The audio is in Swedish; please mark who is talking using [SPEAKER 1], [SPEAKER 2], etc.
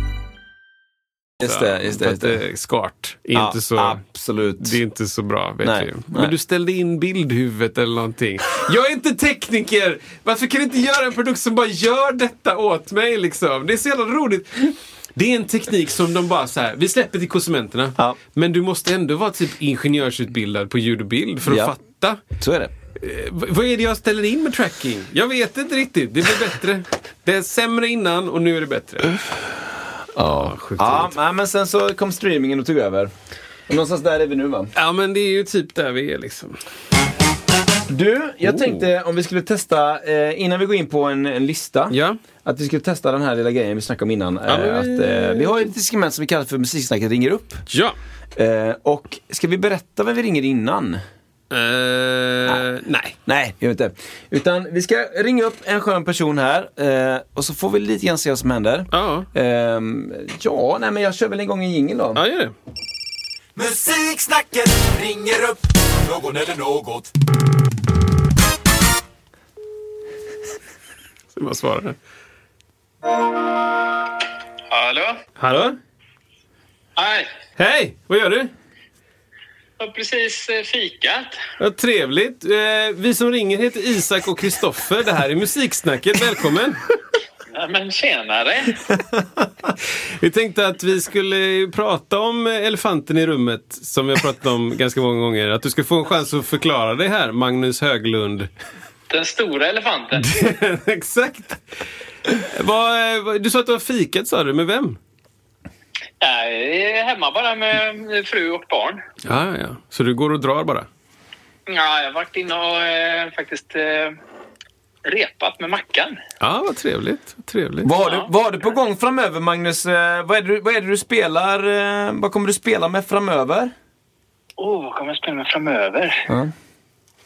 [SPEAKER 1] Just det, just det.
[SPEAKER 2] För
[SPEAKER 1] Just
[SPEAKER 2] att
[SPEAKER 1] det.
[SPEAKER 2] eh, skart är
[SPEAKER 1] Ja,
[SPEAKER 2] inte så...
[SPEAKER 1] Absolut.
[SPEAKER 2] Det är inte så bra, vet
[SPEAKER 1] Nej,
[SPEAKER 2] vi.
[SPEAKER 1] nej.
[SPEAKER 2] Men du ställde in bildhuvudet eller någonting. Jag är inte tekniker! Varför kan du inte göra en produkt som bara gör detta åt mig liksom? Det är så jävla roligt. Det är en teknik som de bara så här, vi släpper till konsumenterna.
[SPEAKER 1] Ja.
[SPEAKER 2] Men du måste ändå vara typ ingenjörsutbildad på ljud och bild för att
[SPEAKER 1] Ja.
[SPEAKER 2] fatta.
[SPEAKER 1] Så är det.
[SPEAKER 2] Eh, v- vad är det jag ställer in med tracking? Jag vet inte riktigt. Det blir bättre. Det är sämre innan och nu är det bättre. Ja, sjukt
[SPEAKER 1] Ja,
[SPEAKER 2] roligt.
[SPEAKER 1] nej, men sen så kom streamingen och tog över. Och någonstans där är vi nu va?
[SPEAKER 2] ja, men det är ju typ där vi är liksom.
[SPEAKER 1] Du,
[SPEAKER 2] Oh.
[SPEAKER 1] jag tänkte om vi skulle testa, eh, innan vi går in på en, en lista,
[SPEAKER 2] Ja.
[SPEAKER 1] att vi skulle testa den här lilla grejen vi snackade om innan. eh,
[SPEAKER 2] men
[SPEAKER 1] att, eh, vi har ju ett instrument som vi kallar för Musiksnacket ringer upp.
[SPEAKER 2] Ja.
[SPEAKER 1] Eh, och ska vi berätta vem vi ringer innan?
[SPEAKER 2] Eh, nej.
[SPEAKER 1] Nej, jag vet inte. Utan vi ska ringa upp en skön person här eh, och så får vi lite grann se vad som händer.
[SPEAKER 2] Ja.
[SPEAKER 1] Ehm, ja, nej men jag kör väl en gång en jingel då.
[SPEAKER 2] Ja, gör det.
[SPEAKER 3] Musiksnacket ringer upp någon eller något.
[SPEAKER 2] Så man svarar.
[SPEAKER 4] Hallå?
[SPEAKER 2] Hallå?
[SPEAKER 4] Hej!
[SPEAKER 2] Hej! Vad gör du?
[SPEAKER 4] Jag har precis eh, fikat.
[SPEAKER 2] Vad trevligt. Eh, vi som ringer heter Isak och Kristoffer. Det här är Musiksnacket. Välkommen!
[SPEAKER 4] Ja, Men tjenare!
[SPEAKER 2] Vi tänkte att vi skulle prata om elefanten i rummet, som vi har pratat om ganska många gånger. Att du ska få en chans att förklara dig här, Magnus Höglund.
[SPEAKER 4] Den stora elefanten.
[SPEAKER 2] Exakt! Vad, eh, vad- du sa att du har fikat, sa du. Med vem?
[SPEAKER 4] Jag är hemma bara med fru och barn.
[SPEAKER 2] Ja, ja. Så du går och drar bara?
[SPEAKER 4] Ja, jag har varit inne och eh, faktiskt eh, repat med Mackan.
[SPEAKER 2] Ja, vad trevligt. Vad trevligt.
[SPEAKER 1] Vad har, du, vad har du på gång framöver Magnus? Eh, vad, är det, du- vad är det du spelar? Eh, vad kommer du spela med framöver?
[SPEAKER 4] Åh, oh, vad kommer jag spela med framöver?
[SPEAKER 1] Ja.